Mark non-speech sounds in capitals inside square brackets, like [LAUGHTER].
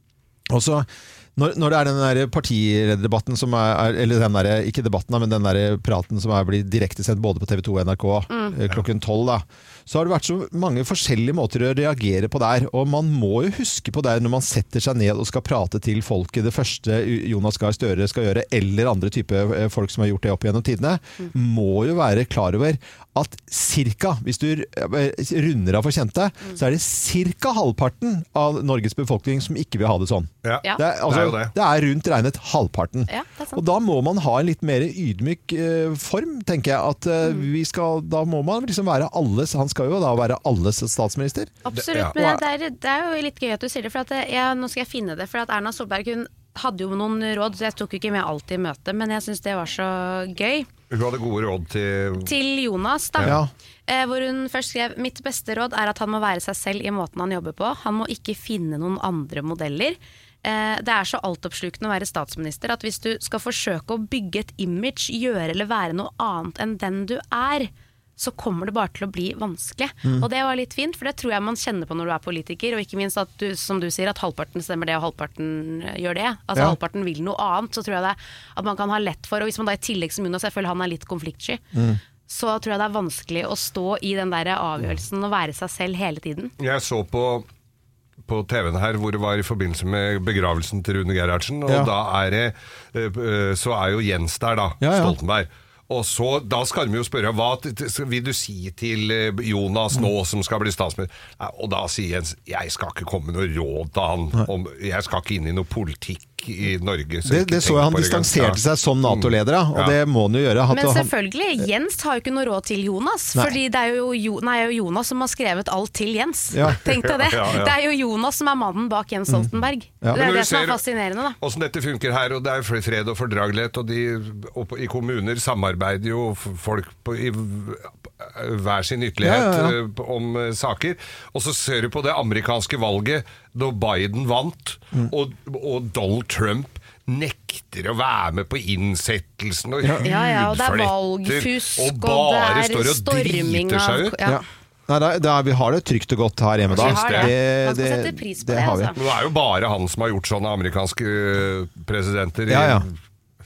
Og så når, når det er den der partilederdebatten som er, er Eller den der, ikke debatten, da, men den der praten som er blir direktesendt både på TV 2 og NRK eh, klokken tolv, da. Så har det vært så mange forskjellige måter å reagere på der. Og man må jo huske på det når man setter seg ned og skal prate til folket. Det første Jonas Gahr Støre skal gjøre, eller andre type eh, folk som har gjort det opp gjennom tidene, må jo være klar over at cirka, hvis du eh, runder av for kjente, så er det cirka halvparten av Norges befolkning som ikke vil ha det sånn. Ja. Det er, altså, Det er det, jo er det. rundt regnet halvparten. Ja, det er sant. Og da må man ha en litt mer ydmyk eh, form, tenker jeg. At, eh, Mm. vi skal, da må man liksom være alles Han skal jo da være alles statsminister. Absolutt. Det- ja. Men det er, det er jo litt gøy at du sier det, for at jeg, nå skal jeg finne det. For at Erna Solberg hun hadde jo noen råd, så jeg tok jo ikke med alt i møtet, men jeg syns det var så gøy. Hun hadde gode råd til Til Jonas, da. Ja. Eh, hvor hun først skrev Mitt beste råd er at han må være seg selv i måten han jobber på. Han må ikke finne noen andre modeller. Eh, det er så altoppslukende å være statsminister at hvis du skal forsøke å bygge et image, gjøre eller være noe annet enn den du er, så kommer det bare til å bli vanskelig. Og det var litt fint, for det tror jeg man kjenner på når du er politiker. Og ikke minst at du, som du sier, at halvparten stemmer det og halvparten eh, gjør det. Altså Ja. halvparten vil noe annet, så tror jeg det er at man kan ha lett for. Og hvis man da i tillegg som Jonas, jeg føler han er litt konfliktsky, Mm. så tror jeg det er vanskelig å stå i den der avgjørelsen og være seg selv hele tiden. Jeg så på på TV-en her, hvor det var i forbindelse med begravelsen til Rune Gerhardsen. Og Ja. da er det eh, eh, Så er jo Jens der, da. Ja, ja. Stoltenberg. Og så, Da skal de jo spørre hva t- t- vil du si til eh, Jonas Mm. nå som skal bli statsminister. Nei, Og da sier Jens jeg skal ikke komme med noe råd til han. Om, jeg skal ikke inn i noe politikk i Norge. Det, det så jeg han distanserte seg som Nato-leder, da, og Ja. det må han jo gjøre. At Men han, selvfølgelig, Jens har jo ikke noe råd til Jonas. Nei. Fordi det er jo, jo, nei, det er jo Jonas som har skrevet alt til Jens. [LAUGHS] Ja. Mm. Tenk deg det. Ja, ja. Det er jo Jonas som er mannen bak Jens Stoltenberg. Ja. Det Men er når det du som er ser- fascinerende, da. Åssen dette funker her, og det er jo fred og fordragelighet, og, de, og på- i kommuner samarbeider jo f- folk på, i v- hver sin ytterlighet Ja, ja, ja. eh, p- om eh, saker. Og så ser du på det amerikanske valget, da Biden vant, Mm. og, og Donald Trump nekter å være med på innsettelsen og hudfletter. Ja, ja, og det er valgfusk, og og bare det er står og storming driter av- seg ut. ja. ja. Nei, det er- det er- vi har det trygt og godt her hjemme da. Vi har det. Man skal sette pris på det, har vi. altså. Men det er jo bare han som har gjort sånne amerikanske eh, presidenter i- Ja, ja.